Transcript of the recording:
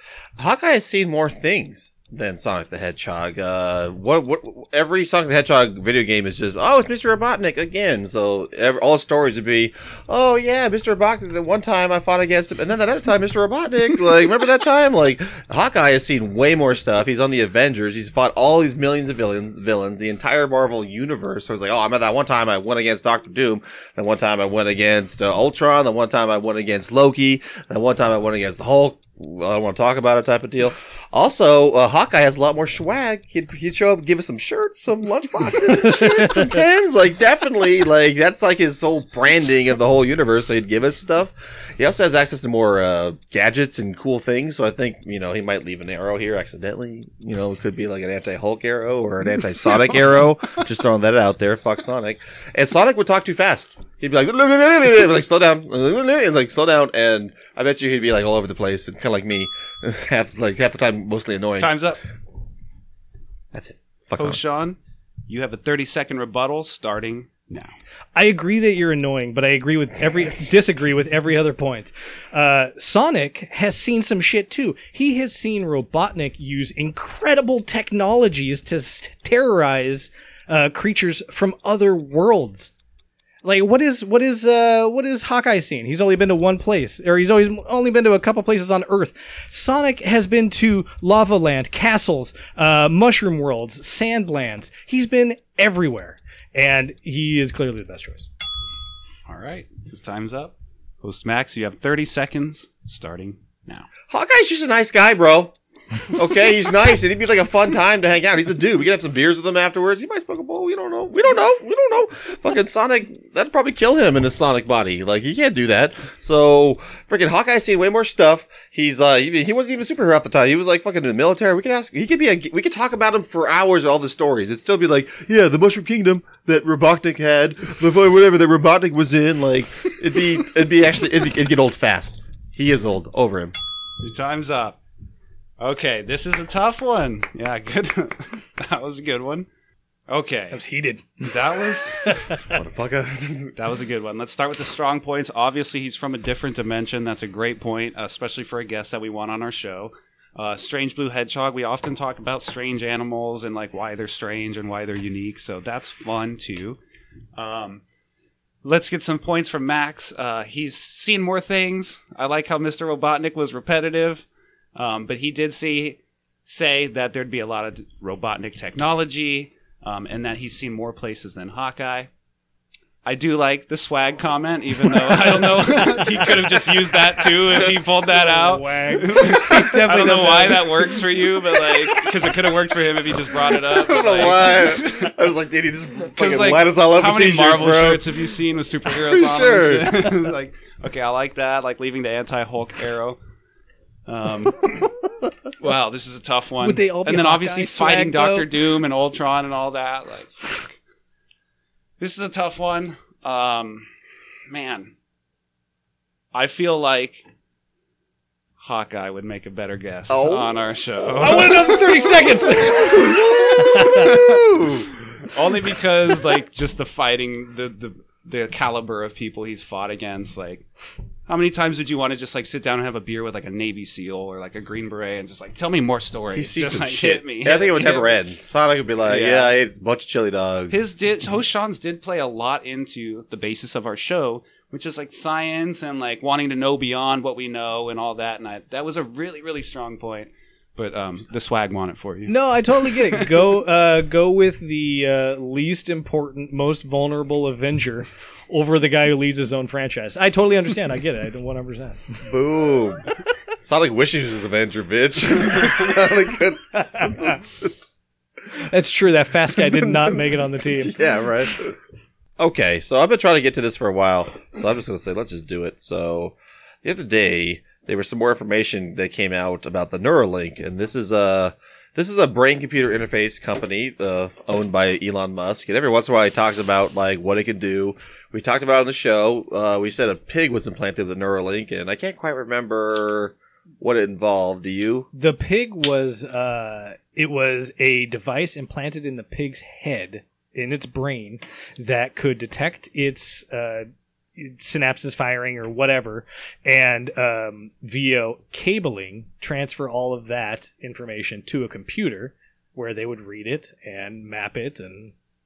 Hawkeye has seen more things than Sonic the Hedgehog. Uh, what, what every Sonic the Hedgehog video game is just oh, it's Mr. Robotnik again. So ev all stories would be oh yeah, Mr. Robotnik. The one time I fought against him, and then that other time Mr. Robotnik. Like remember that time? Like Hawkeye has seen way more stuff. He's on the Avengers. He's fought all these millions of villains, villains, the entire Marvel universe. So it's like oh, I remember that one time I went against Doctor Doom. That one time I went against uh, Ultron. That one time I went against Loki. That one time I went against the Hulk. Well, I don't want to talk about it type of deal. Also, uh, Hawkeye has a lot more swag. He'd, he'd show up, give us some shirts, some lunchboxes, and shit, some pens. Like, definitely, like that's like his whole branding of the whole universe. So he'd give us stuff. He also has access to more uh, gadgets and cool things. So I think you know he might leave an arrow here accidentally. You know, it could be like an anti-Hulk arrow or an anti-Sonic arrow. Just throwing that out there. Fuck Sonic. And Sonic would talk too fast. He'd be like, like slow down, and like slow down, and I bet you he'd be like all over the place and kind of like me, half like half the time mostly annoying. Time's up. That's it. Fuck Host Sonic. Sean, you have a 30 second rebuttal starting now. I agree that you're annoying, but I agree with every disagree with every other point. Uh, Sonic has seen some shit too. He has seen Robotnik use incredible technologies to s- terrorize uh, creatures from other worlds. Like what is what is uh what is Hawkeye seen? He's only been to one place, or he's always only been to a couple places on Earth. Sonic has been to Lava Land, castles, uh, mushroom worlds, sandlands. He's been everywhere, and he is clearly the best choice. All right, his time's up. Host Max, you have 30 seconds starting now. Hawkeye's just a nice guy, bro. okay, he's nice, and it'd be like a fun time to hang out. He's a dude. We could have some beers with him afterwards. He might smoke a bowl. We don't know. We don't know. We don't know. Fucking Sonic, that'd probably kill him in his Sonic body. Like he can't do that. So freaking Hawkeye's seen way more stuff. He's uh, he, he wasn't even a superhero at the time. He was like fucking in the military. We could ask. He could be a. We could talk about him for hours. All the stories. It'd still be like, yeah, the Mushroom Kingdom that Robotnik had, the fu- whatever that Robotnik was in. Like it'd be it'd be actually it'd, it'd get old fast. He is old. Over him. Your time's up. Okay, this is a tough one. Yeah, good. that was a good one. That Okay, was heated. that was Motherfucker. that was a good one. Let's start with the strong points. Obviously, he's from a different dimension. That's a great point, uh, especially for a guest that we want on our show. Uh, strange blue hedgehog. We often talk about strange animals and like why they're strange and why they're unique. So that's fun too. Um, let's get some points from Max. Uh, he's seen more things. I like how Mr. Robotnik was repetitive, um, but he did see say that there'd be a lot of Robotnik technology um, and that he's seen more places than Hawkeye. I do like the swag comment, even though I don't know he could have just used that too if he pulled that out. I don't know why that works for you, but like because it could have worked for him if he just brought it up. I don't know why. I was like, did he just fucking Because like, light us all up how with many t-shirts, Marvel bro? shirts have you seen with superheroes on? Sure. them? Shit. like, okay, I like that. Like leaving the anti-Hulk arrow. Um, wow, this is a tough one. Would they all be and then obviously Hawkeye swag, fighting though? Doctor Doom and Ultron and all that. Like, this is a tough one. Um, man, I feel like Hawkeye would make a better guess Oh. on our show. I want another thirty seconds. only because like just the fighting the, the the caliber of people he's fought against like how many times would you want to just like sit down and have a beer with like a navy seal or like a green beret and just like tell me more stories He sees just some like, shit. hit me Yeah, I think it would Hit never me. end. Sonic would be like, Yeah. yeah, I ate a bunch of chili dogs. his did host Sean's did play a lot into the basis of our show which is like science and like wanting to know beyond what we know and all that. And I, that was a really, really strong point. But um, the swag won it for you. No, I totally get it. Go, uh, go with the uh, least important, most vulnerable Avenger over the guy who leads his own franchise. I totally understand. I get it. I don't one hundred percent. Boom. Sound like wishing was an Avenger, bitch. Sound like That's true. That fast guy did not make it on the team. good. Yeah, right. Okay, so I've been trying to get to this for a while, so I'm just gonna say let's just do it. So the other day there was some more information that came out about the Neuralink, and this is a this is a brain computer interface company uh, owned by Elon Musk. And every once in a while he talks about like what it can do. We talked about it on the show. Uh, we said a pig was implanted with a Neuralink, and I can't quite remember what it involved. Do you? The pig was uh, it was a device implanted in the pig's head in its brain that could detect its uh, synapses firing or whatever, and um, via cabling transfer all of that information to a computer where they would read it and map it and